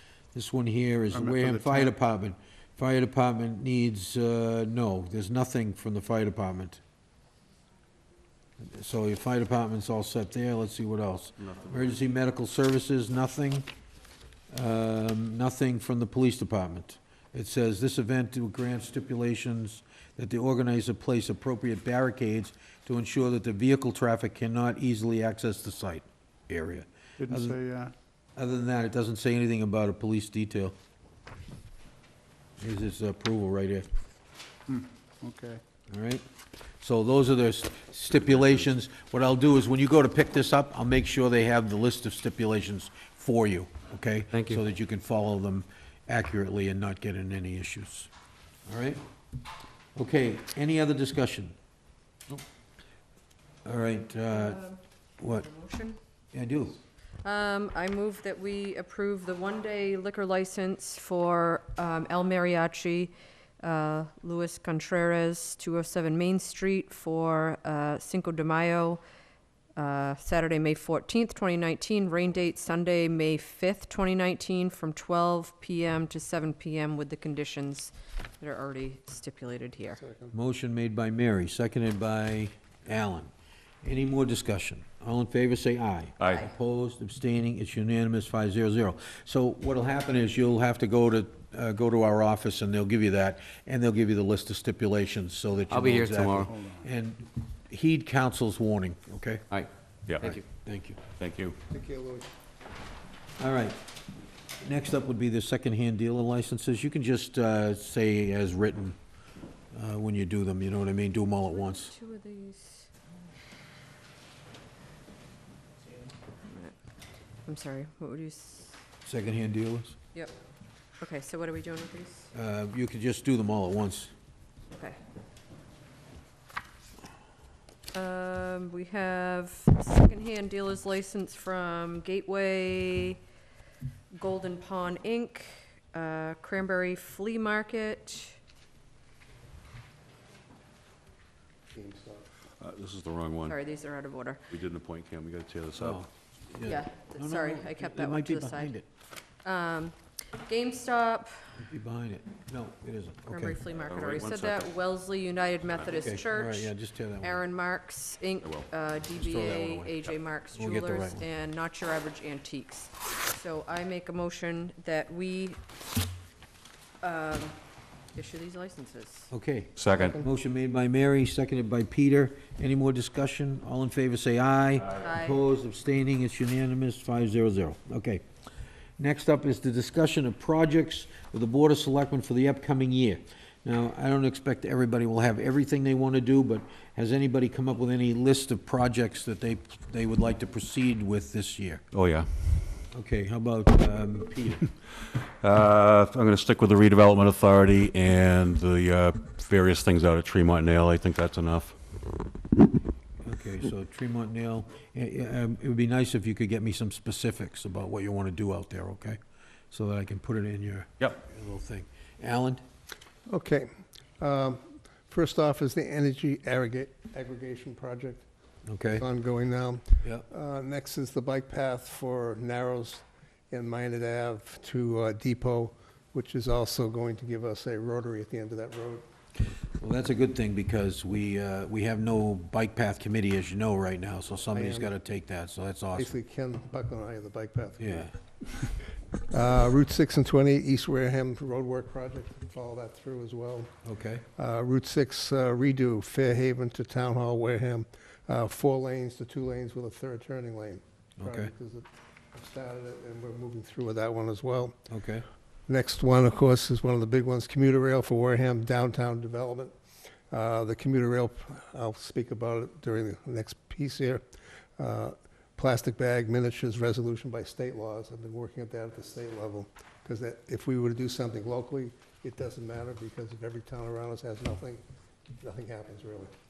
This one here is I meant for Wareham the Fire temp. Department. Fire Department needs, uh, no, there's nothing from the fire department. So your fire department's all set there, let's see what else. Emergency medical services, nothing. Um, nothing from the police department. It says, "This event will grant stipulations that the organizer place appropriate barricades to ensure that the vehicle traffic cannot easily access the site area." Didn't Other- say, uh, Other than that, it doesn't say anything about a police detail. Here's his approval right here, okay. all right? So those are the stipulations. What I'll do is, when you go to pick this up, I'll make sure they have the list of stipulations for you, okay? Thank you. So that you can follow them accurately and not get in any issues, all right? Okay, any other discussion? All right, uh, what? Motion? I do. Um, I move that we approve the one-day liquor license for, um, El Mariachi, uh, Luis Contreras, two oh seven Main Street for, uh, Cinco de Mayo, uh, Saturday, May fourteenth, twenty nineteen, rain date Sunday, May fifth, twenty nineteen, from twelve PM to seven PM with the conditions that are already stipulated here. Motion made by Mary, seconded by Alan. Any more discussion? All in favor, say aye. Aye. Opposed, abstaining, it's unanimous, five zero zero. So what'll happen is you'll have to go to, uh, go to our office, and they'll give you that, and they'll give you the list of stipulations, so that you know I'll be here exactly. tomorrow. And heed counsel's warning, okay? All right. Yeah. Thank you. Thank you. Thank you. All right. Next up would be the secondhand dealer licenses. You can just uh, say as written uh, when you do them, you know what I mean? Do them all at once. Two of these. I'm sorry, what would you, s- Secondhand dealers? yep. Okay, so what are we doing with these? Uh, You could just do them all at once. Okay. Um, we have secondhand dealer's license from Gateway, Golden Pawn Inc., uh, Cranberry Flea Market. Uh, This is the wrong one. Sorry, these are out of order. We didn't appoint Cam, we gotta tear this Oh, up. Yeah, No, no, sorry, no, I kept it- that one to the It might be behind side. it, GameStop, It might be behind it. No, it isn't, Cranberry okay. Flea Market, wait already one said that. Wellesley United Okay, Methodist All Church, right, yeah, just tear that one. Aaron Marks, Inc., I will. uh, throw that one DBA, away. AJ Marks We'll get the Jewelers, right one. and Not Your Average Antiques. So I make a motion that we um, issue these licenses. Okay. Second. Motion made by Mary, seconded by Peter. Any more discussion? All in favor, say aye. Aye. Opposed, abstaining, it's unanimous, five zero zero. Okay. Next up is the discussion of projects with the Board of Selectmen for the upcoming year. Now, I don't expect everybody will have everything they want to do, but has anybody come up with any list of projects that they, they would like to proceed with this year? Oh, yeah. Okay, how about, um, Peter? Uh, I'm gonna stick with the redevelopment authority and the uh, various things out at Tremont Nail. I think that's enough. Okay, so Tremont Nail, eh, eh, um, it would be nice if you could get me some specifics about what you want to do out there, okay? So that I can put it in your Yep. your little thing. Alan? Okay. um, First off is the energy aggregate, aggregation project, Okay, It's ongoing now. yeah, Uh, Next is the bike path for Narrows and Minot Ave to uh, Depot, which is also going to give us a rotary at the end of that road. well, that's a good thing, because we, uh, we have no bike path committee, as you know, right now, so somebody's am- got to take that, so that's awesome. Basically, Ken Buckland and I are the bike path. Yeah, Uh, Route 6 and 20, East Wareham roadwork project, follow that through as well. okay, Uh, Route 6 uh, redo, Fairhaven to Town Hall, Wareham, uh, four lanes to two lanes with a third turning lane. Okay. Project is- I've started it, and we're moving through with that one as well. okay, Next one, of course, is one of the big ones, commuter rail for Wareham downtown development. Uh, The commuter rail, I'll speak about it during the next piece here. Uh, Plastic bag miniatures resolution by state laws. I've been working at that at the state level. Because that, if we were to do something locally, it doesn't matter because if every town around us has nothing, nothing happens really.